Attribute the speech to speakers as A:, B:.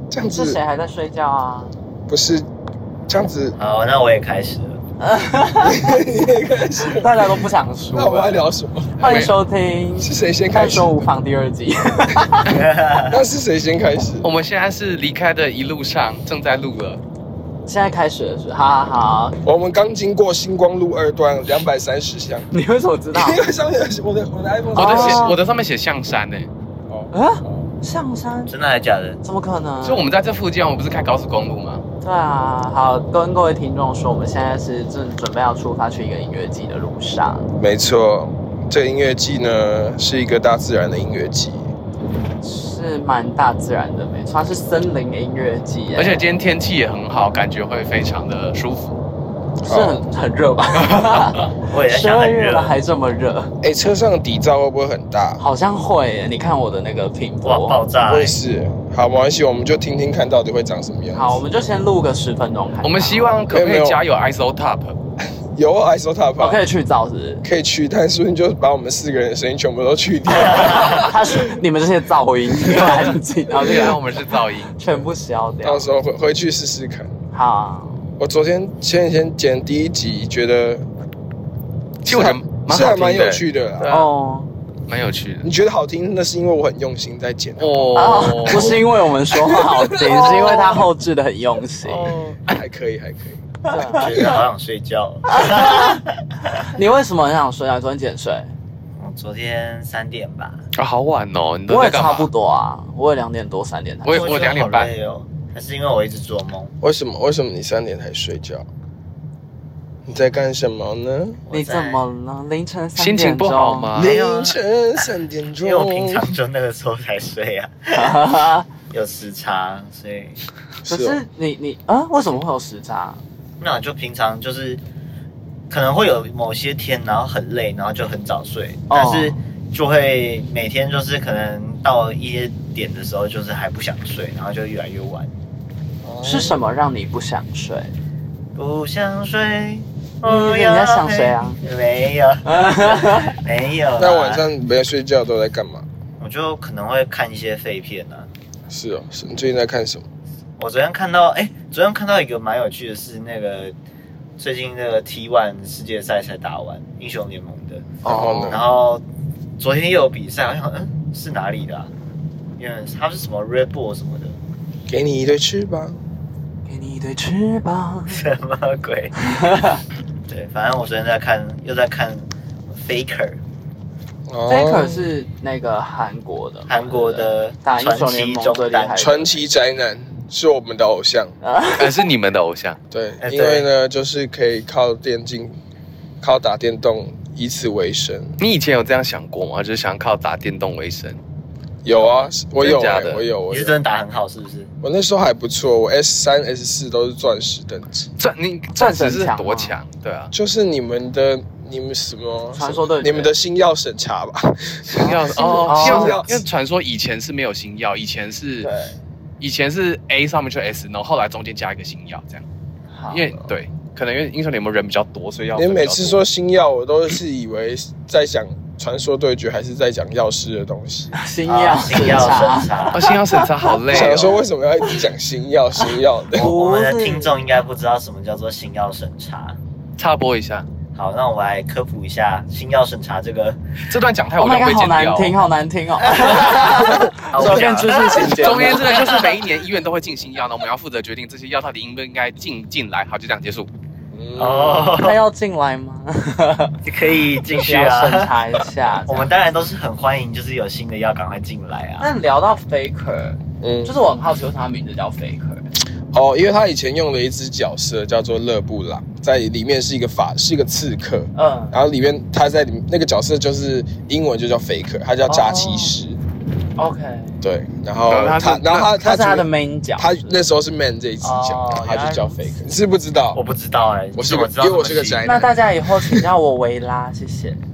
A: 这样
B: 你是
A: 子
B: 谁还在睡觉啊？
A: 不是这样子，
C: 好，那我也开始了。
A: 你也开始。
B: 大家都不想说。
A: 那我们要聊什么？
B: 欢迎收听
A: 是
B: 《
A: 谁先开
B: 看
A: 始
B: 说
A: 的？
B: 无妨》第二集。
A: 那是谁先开始？
D: 我们现在是离开的一路上正在录了，
B: 现在开始了是？好好好，
A: 我们刚经过星光路二段两百三十巷，
B: 你为什 么知道？
A: 因为上面有我的我的 iPhone
D: 我的写、
B: 哦
D: 我的上面写象山欸呢、
A: 哦，
B: 啊，象山？
C: 真的还假的？
B: 怎么可能？
D: 所以我们在这附近，我们不是开高速公路吗？
B: 对啊，好，跟各位听众说，我们现在是正准备要出发去一个音乐季的路上，
A: 没错，这个音乐季呢是一个大自然的音乐季，
B: 是蛮大自然的，没错，它是森林音乐季耶，
D: 而且今天天气也很好，感觉会非常的舒服。
B: 是
D: 哦
B: 很很热 吧？
C: 我也在
B: 十
C: 想
B: 二
C: 很
B: 月
C: 热
B: 了。还这么热，
A: 哎、车上的底噪会不会很大？
B: 好像会耶。你看我的那个屏
C: 哇，爆
B: 波。
C: 炸
A: 我
C: 欸、
A: 也 是。好，没关系，我们就听听看到底会长什么样子。
B: 好，我们就先录个十分钟看看。
D: 我们希望可不
A: 没
D: 可
A: 有
D: 以加有 ISO Top？
B: 哎
A: 有啊 ISO Top，、？
B: 我可以去找是不 是
A: 可以去，但是你就把我们四个人的声音全部都去掉。
B: 他是你们这些噪音，你们安静，然后就
D: 对
B: 给
D: 啊，
B: 它
D: 我们是噪音。
B: 全部消掉
A: 到。时候回回去试试看。
B: 好，
A: 我昨天前几天剪第一集，觉得
D: 其实我觉得蛮好听的
A: 是还蛮有趣的
D: 对
A: 啦。
D: 啊
B: 哦，
D: 蛮有趣的。
A: 你觉得好听，那是因为我很用心在剪。啊
B: 哦，不
D: 哦，
B: 是因为我们说话好 听，是因为他后置的很用心。
D: 哦
A: 还可以，还可以。
B: 对
C: 真的好想睡觉。
B: 你为什么很想睡啊？你昨天减睡？
C: 哦昨天三点吧，
D: 啊好晚哦，你都
B: 我
D: 在
B: 也
D: 干
B: 差
D: 嘛
B: 不？多啊，我也两点多三点才
D: 我也
B: 睡。
D: 我两点半
C: 好累哦，那是因为我一直做梦。
A: 为什么？为什么你三点才睡觉？你在干什么呢？
B: 你怎么？了？凌晨三
D: 心
B: 点
D: 情不好？ 吗？
C: 没有啊
A: 凌晨三点
C: 因
A: 钟。
C: 为我平常就那个时候才睡啊， 有时差，所以
B: 可
A: 哦
B: 是你你啊，为什么会有时差？
C: 那我就平常就是可能会有某些天，然后很累，然后就很早睡，
B: 哦
C: 但是就会每天就是可能到一些点的时候，就是还不想睡，然后就越来越晚。
B: 是什么让你不想睡？
C: 不想睡。
B: 嗯
C: 不要
B: 你在想谁啊
C: 陪？没 有，没有啦。
A: 那晚上没睡觉都在干嘛？
C: 我就可能会看一些废片啊。
A: 是哦，是你最近在看什么？
C: 我昨天看到，哎、昨天看到一个蛮有趣的是，那个最近那个 T One 世界赛才打完，英雄联盟的。
A: 然后
C: 然
A: 呢？
C: 后昨天又有比赛，我想，嗯，是哪里的、啊？因为它是什么 Red Bull 什么的，
A: 给你一对翅膀。
B: 给你一对翅 膀。
C: 什么鬼？对，反正我昨天在看，又在看 Faker，
A: 哦
B: Faker 是那个韩国的吗，
C: 韩国的
B: 打英
C: 传
B: 雄联
C: 奇
B: 盟
C: 中
B: 最厉害
C: 单
B: 的。
A: 传奇宅男是我们的偶像，
D: 呃，是你们的偶像。
A: 对，
C: 哎
A: 因为呢，就是可以靠电竞、靠打电动以此为生。
D: 你以前有这样想过吗？就是想靠打电动为生？
A: 有啊，是我有、
D: 真假
A: 欸，
D: 的
A: 我有，我
C: 你是
A: 有。
C: 真的打很好是不是？
A: 我那时候还不错，我 S 三、S 四都是钻石等级，
D: 钻你钻石
B: 钻石
D: 是
B: 强吗
D: 多强？对啊，
A: 就是你们的你们什么
B: 传说对决
A: 你们的星耀审查吧？
D: 要
B: 哦
D: 哦，
A: 星
D: 要
A: 耀
D: 因为传说以前是没有星耀，以前是
C: 对，
D: 以前是 A 上面就 S，然后后来中间加一个星耀这样，
B: 好
D: 因为对，可能因为英雄联盟人比较多，所以要
A: 你
D: 分比较
A: 每
D: 多
A: 次说星耀，我都是以为在讲传说对决，还是在讲药师的东西。
B: 星耀
C: 星耀
B: 茶
C: 生茶
D: 哦，。星耀审查好累
A: 想说
D: 哦，
A: 为什么要一直讲星耀？星耀的，
C: 我我们的
B: 不是
C: 听众应该不知道什么叫做星耀审查。
D: 插播一下，
C: 好，那我们来科普一下星耀审查这 个。
D: 这段讲太我
B: Oh
D: 就
B: my
D: 被
B: god，好
D: 剪
B: 难
D: 掉
B: 听，
D: 哦。
B: 好难 听哦。
C: 好
B: 首先知识请
D: 中间
B: 节
D: 这个就是每一年医院都会进新药，那我们要负责决定这些药到底应不应该进进来。好，就这样结束。
A: 嗯
C: 哦，
B: 他要进来 吗？
C: 可以进去
B: 要审
C: 啊。
B: 查一下。
C: 我们当然都是很欢迎，就是有新的要赶快进来啊。
B: 那聊到 Faker，
A: 嗯
B: 就是我很好奇，为什么他名字叫 Faker？
A: 哦，因为他以前用了一只角色叫做勒布朗，在里面是一个法，是一个刺客，
B: 嗯，
A: 然后里面他在里面那个角色就是英文就叫 faker，他叫诈欺师，
B: OK，
A: 对，然后
D: 然后他
A: 他
D: 是，
A: 然后他
B: 他是他的
A: 主
B: main 角，
A: 他
B: 是不是
A: 那时候是 man 这一只角
B: 哦，
A: 然后他就叫
B: 原来
A: faker，你是不知道
C: 我，不知道哎、
A: 我是
C: 怎么知道
A: 因为我
C: 这
A: 是个
C: 戏
A: 宅男
B: 那大家以后请叫我维拉，谢谢。